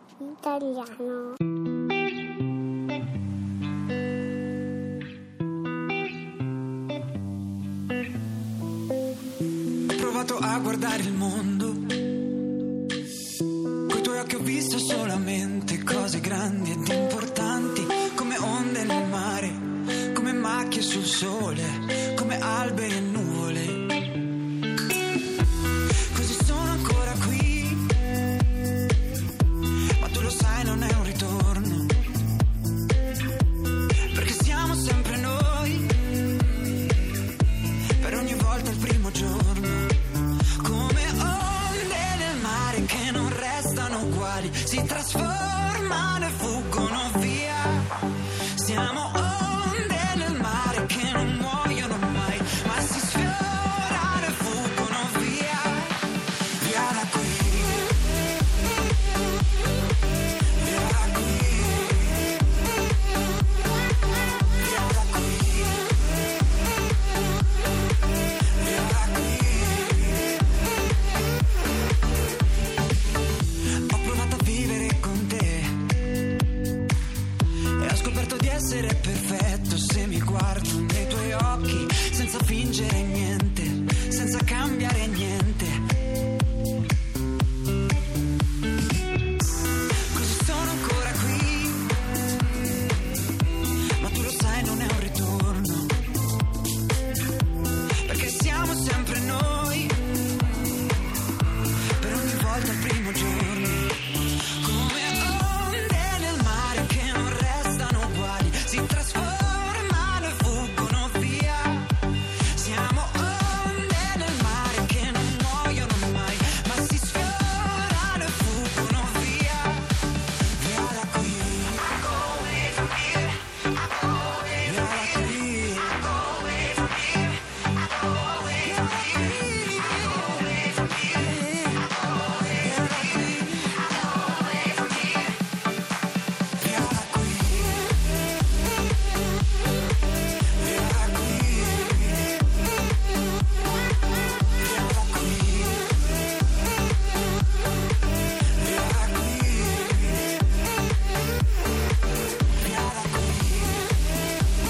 italiano. Ho provato a guardare il mondo. Coi tuoi occhi ho visto solamente cose grandi ed importanti, come onde nel mare, come macchie sul sole, come alberi e nuvole. Così sono ancora qui, ma tu lo sai non è un ritorno. Perché siamo sempre noi, per ogni volta il primo giorno. Come onde nel mare che non restano uguali, si trasformano e fuggono via. Siamo onde nel mare che non muoiono mai, ma si sfiorano e fuggono via. Via da qui. Via da qui. Via da qui. Via da qui. Ho provato a vivere con te e ho scoperto di essere perfetto se mi guardo nei tuoi occhi senza fingere niente, senza cambiare niente. Così sono ancora qui, ma tu lo sai non è un ritorno, perché siamo sempre noi, per ogni volta il primo giorno. Come onde nel mare che non restano uguali, si trasformano e fuggono via. Siamo onde nel mare che non muoiono mai, ma si sfiorano e fuggono via. Via da qui. Via da qui. Via da qui. Via da qui. Via da qui, via da qui, via da qui, via da qui, via